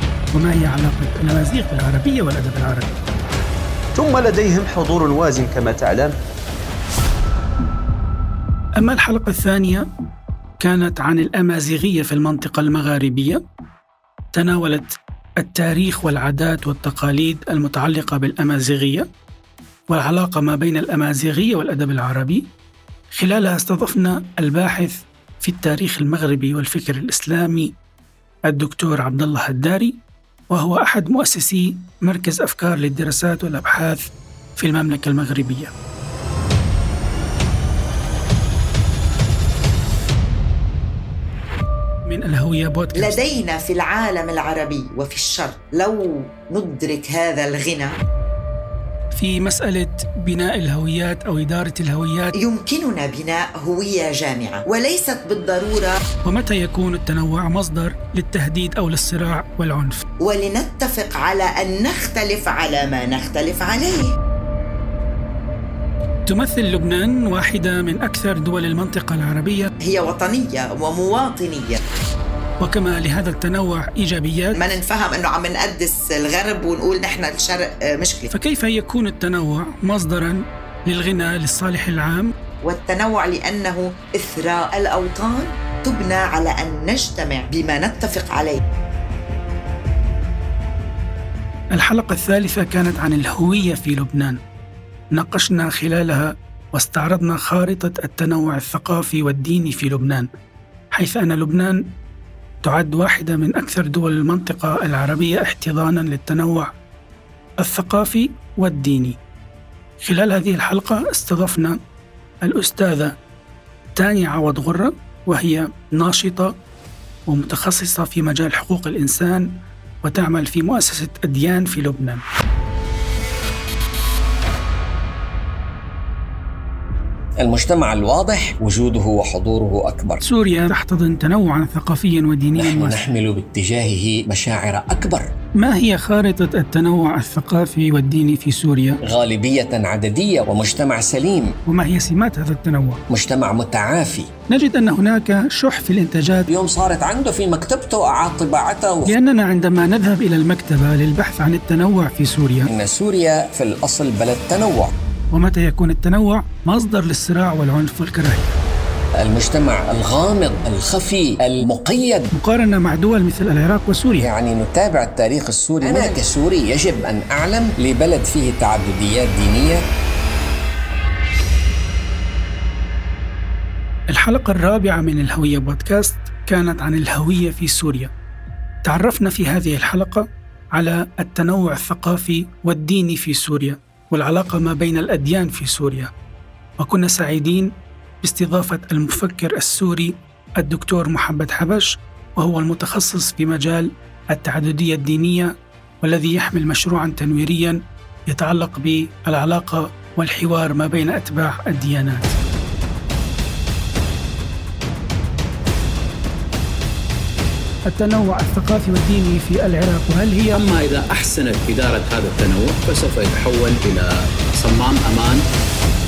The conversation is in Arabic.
وما هي علاقة الأمازيغ بالعربية والأدب العربي؟ ثم لديهم حضور وازن كما تعلم. أما الحلقة الثانية كانت عن الأمازيغية في المنطقة المغاربية. تناولت التاريخ والعادات والتقاليد المتعلقة بالأمازيغية والعلاقة ما بين الأمازيغية والأدب العربي. خلالها استضفنا الباحث في التاريخ المغربي والفكر الإسلامي الدكتور عبد الله الداري وهو أحد مؤسسي مركز أفكار للدراسات والأبحاث في المملكة المغربية. من الهوية بودكاست. لدينا في العالم العربي وفي الشرق. لو ندرك هذا الغنى. في مسألة بناء الهويات أو إدارة الهويات. يمكننا بناء هوية جامعة. وليست بالضرورة. ومتى يكون التنوع مصدر للتهديد أو للصراع والعنف؟ ولنتفق على أن نختلف على ما نختلف عليه. تمثل لبنان واحدة من أكثر دول المنطقة العربية. هي وطنية ومواطنية. وكما لهذا التنوع إيجابيات. ما نفهم إنه عم نقدس الغرب ونقول نحن الشرق مشكلة. فكيف يكون التنوع مصدرا للغنى للصالح العام؟ والتنوع لأنه إثراء الأوطان تبنى على أن نجتمع بما نتفق عليه. الحلقة الثالثة كانت عن الهوية في لبنان. ناقشنا خلالها واستعرضنا خارطة التنوع الثقافي والديني في لبنان حيث أن لبنان تعد واحدة من أكثر دول المنطقة العربية احتضانا للتنوع الثقافي والديني. خلال هذه الحلقة استضفنا الأستاذة تاني عوض غرة وهي ناشطة ومتخصصة في مجال حقوق الإنسان وتعمل في مؤسسة أديان في لبنان. المجتمع الواضح وجوده وحضوره أكبر. سوريا تحتضن تنوعا ثقافيا ودينيا نحن. نحمل باتجاهه مشاعر أكبر. ما هي خارطة التنوع الثقافي والديني في سوريا؟ غالبية عددية ومجتمع سليم. وما هي سمات هذا التنوع؟ مجتمع متعافي. نجد أن هناك شح في الإنتاجات. اليوم صارت عنده في مكتبته أعاد طباعته لأننا عندما نذهب إلى المكتبة للبحث عن التنوع في سوريا إن سوريا في الأصل بلد تنوع. ومتى يكون التنوع؟ مصدر للصراع والعنف والكراهية. المجتمع الغامض الخفي المقيد. مقارنة مع دول مثل العراق وسوريا. يعني نتابع التاريخ السوري. أنا كسوري يجب أن أعلم لبلد فيه تعدديات دينية. الحلقة الرابعة من الهوية بودكاست كانت عن الهوية في سوريا. تعرفنا في هذه الحلقة على التنوع الثقافي والديني في سوريا. والعلاقة ما بين الأديان في سوريا. وكنا سعيدين باستضافة المفكر السوري الدكتور محمد حبش وهو المتخصص في مجال التعددية الدينية والذي يحمل مشروعا تنويريا يتعلق بالعلاقة والحوار ما بين أتباع الديانات. التنوع الثقافي والديني في العراق. وهل هي أما إذا أحسنت إدارة هذا التنوع فسوف يتحول إلى صمام أمان.